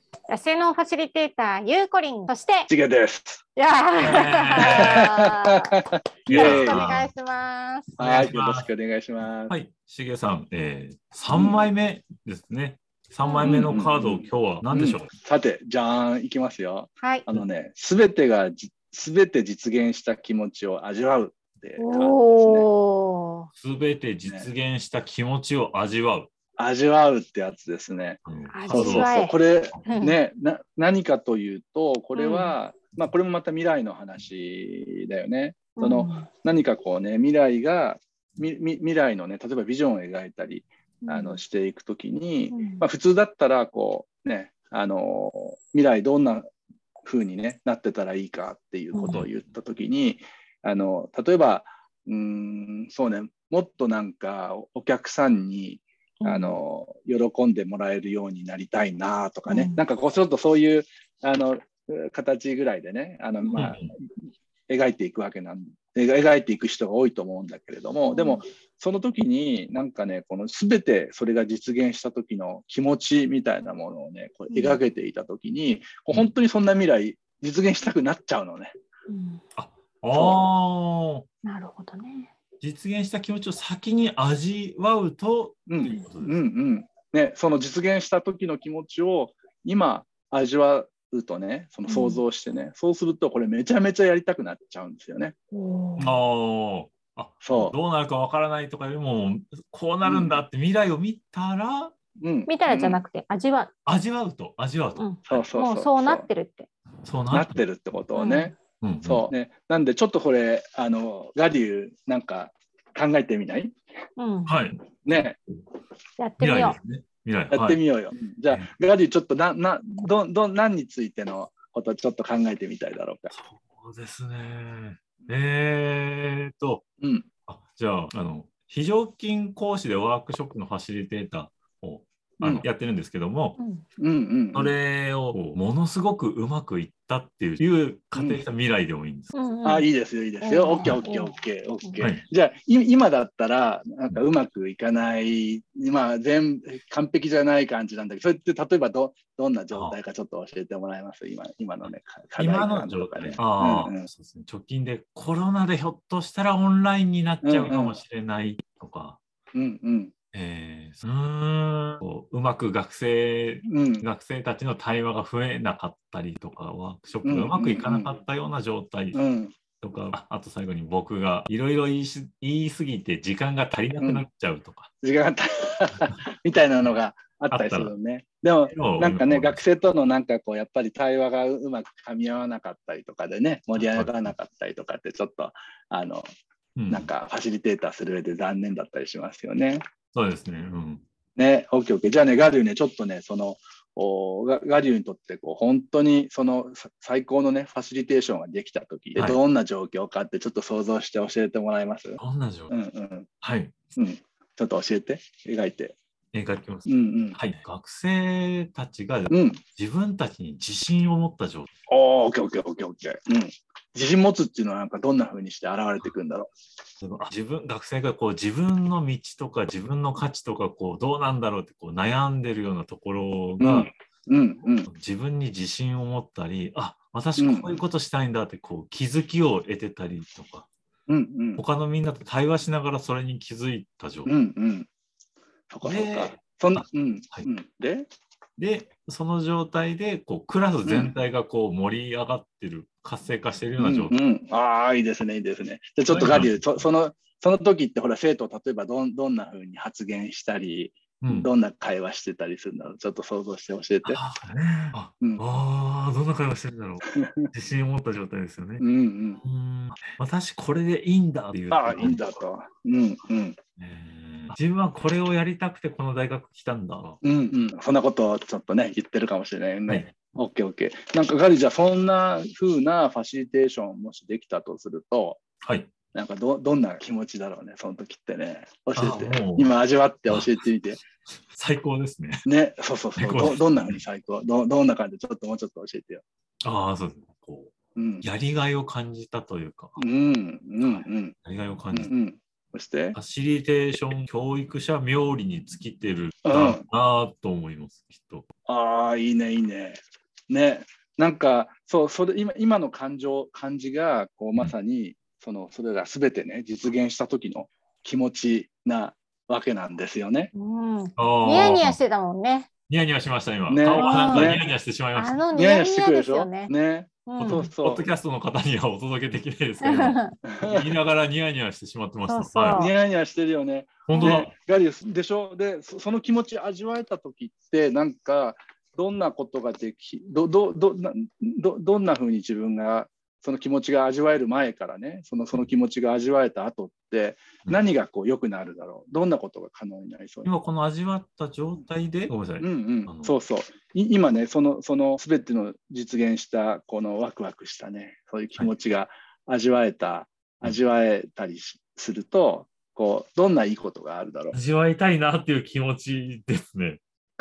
野生のファシリテーターゆうこりんそしてチゲです。いやーイよろしエーイくお願いしますお願はいい、しよますろしくお願いします。はい、しげさん、えー、3枚目ですね。3枚目のカードを今日は何でしょう、さて、じゃーん、いきますよ。はいあのね、すべてがじ、すべて実現した気持ちを味わうってカードですね。おおすべて実現した気持ちを味わう。味わうってやつですね。味そうそうわそう。えこれ、うんね、な何かというと、これは、まあ、これもまた未来の話だよね。その何かこうね、未来が、みみ未来のね、例えばビジョンを描いたり、あのしていくときに、まあ、普通だったらこう、ねあのー未来どんな風に、ね、なってたらいいかっていうことを言った時に、あの例えばうーんそう、ね、もっとなんかおお客さんに、あのー喜んでもらえるようになりたいなとかね、うんなんかこうちょっとそういうあの形ぐらいでねあの、まあ、描いていくわけなん描描いていく人が多いと思うんだけれども、でもその時になんかねこの全てそれが実現した時の気持ちみたいなものをねこう描けていた時に、こう本当にそんな未来実現したくなっちゃうのね。うんああ、なるほどね実現した気持ちを先に味わうと、うというんことでうすんうんね、その実現した時の気持ちを今味わうとねその想像してね、そうするとこれめちゃめちゃやりたくなっちゃうんですよね。おーああ、あそうどうなるかわからないとかよりも、こうなるんだって未来を見たら、うん、みたいじゃなくくて味わ味わうと、味わううと。うんそうそうもそううそうなってるってそうななっってるってことをね。うんうんそうね、なんでちょっとこれあのガリューなんか考えてみないうんはい、ねやってみ未来よですね。未来。やってみようよ。じゃうんあガリューちょっとななどど何についてのことちょっと考えてみたいだろうか。そうですね。えーっと、うん、あじゃああの非常勤講師でワークショップのファシリテーターをあの、うんやってるんですけども、ううんうんうんそれをこうものすごくうまくいったっていういう仮定した未来でもいいんです。うんうんあいいですよいいですよ。うんオッケーオッケーオッケーオッケはーい。じゃあい今だったらなんかうまくいかないまあ全完璧じゃない感じなんだけどそれって例えばどどんな状態かちょっと教えてもらえます今今のねか課題今の感状とか態、ね。ああ、うんうんそうですね。直近でコロナでひょっとしたらオンラインになっちゃうかもしれないとか、うんうんえー、うーんこううまく学生うん学生たちの対話が増えなかったりとか、ワークショップがうまくいかなかったような状態うんとか、ああと最後に僕がいろいろ言いし言いすぎて時間が足りなくなっちゃうとか。時間があった みたいなのがあったりするのね。でもなんかね学生とのなんかこうやっぱり対話がううまく噛み合わなかったりとかでね盛り上がらなかったりとかってちょっとあのうんなんかファシリテーターする上で残念だったりしますよね。そうですね。うん。ね、オッケーオッケー。じゃあね、ガリューね、ちょっとね、その、おガガリューにとってこう、本当にそのさ最高のね、ファシリテーションができたとき、ではいどんな状況かってちょっと想像して教えてもらえますどんな状況、うんうんはい。うん。ちょっと教えて、描いて。描きます。うんうん。はい。学生たちがうん。自分たちに自信を持った状態。おー、オッケーオッケーオッケーオッケー。うん。自信持つっていうのはなんかどんな風にして現れてくるんだろ例えばあ自分学生がこう自分の道とか自分の価値とかこうどうなんだろうってこう悩んでるようなところう。うが、ん。うんうん。自分に自信を持ったり、あ私こういうことしたいんだってこう気づきを得てたりとか、うんうん。他のみんなと対話しながらそれに気づいた状態。うんうん。そこそこで。そんな、うん。はいうんで、でその状態でこうクラス全体がこう盛り上がってる、活性化してるような状態、うんうん、ああ、いいですね、いいですね。で、ちょっとガリュー、そその、その時って、ほら、生徒、例えばどん、どんな風に発言したり、うんどんな会話してたりするんだろう、ちょっと想像して教えて。ああうん、うん、あーどんな会話してるんだろ う自信を持った状態ですよねう。ん。うん私これでいいんだっていう。ああ、いいんだと。うん、うん、えー自分はこれをやりたくてこの大学来たんだ。はうん、うん。そんなことをちょっとね、言ってるかもしれないよね。い。オッケー、オッケー。なんか、ガリュー、じゃあ、そんな風なファシリテーションをもしできたとすると、はい。なんかど、どんな気持ちだろうね、その時ってね。教えあてもう。今、味わって教えてみて。最高ですね。ね、そうそうそ最う。高でどすどんなふうに最高どどんな感じちょっともうちょっと教えてよ。ああ、そうですね。こううん。やりがいを感じたというか、うんうんうんやりがいをう感じた。んそしてファシリテーション教育者冥利に尽きてるうんなあと思います、きっと。ああいいねいいね。ねなんかそうそれ今今の感情感じがこうまさにそのそれら全てね実現した時の気持ちなわけなんですよね。うん。あーニヤニヤしてたもんね。ニヤニヤしました、今。ね顔がなんかねニヤニヤしてしまいましあた。のニニヤニヤヤニしてヤくるでですしょよね。ね。うんそうポそッドキャストの方にはお届けできないですけど、 う言いながらニヤニヤしてしまってました。そうそうはい、 ニヤニヤしてるよね。本当だ、ねガリウスでしょでそその気持ち味わえた時ってなんかどんなことができどどどなどどんな風に自分がその気持ちが味わえる前からねそのその気持ちが味わえた後ってうん何がこう良くなるだろうどんなことが可能になりそうに今この味わった状態で、ごめんなさい。うんあうのん、そうそうい今ねそのその全ての実現したこのワクワクしたねそういう気持ちが味わえた、うん味わえたりしするとこうどんないいことがあるだろう味わいたいなっていう気持ちですね。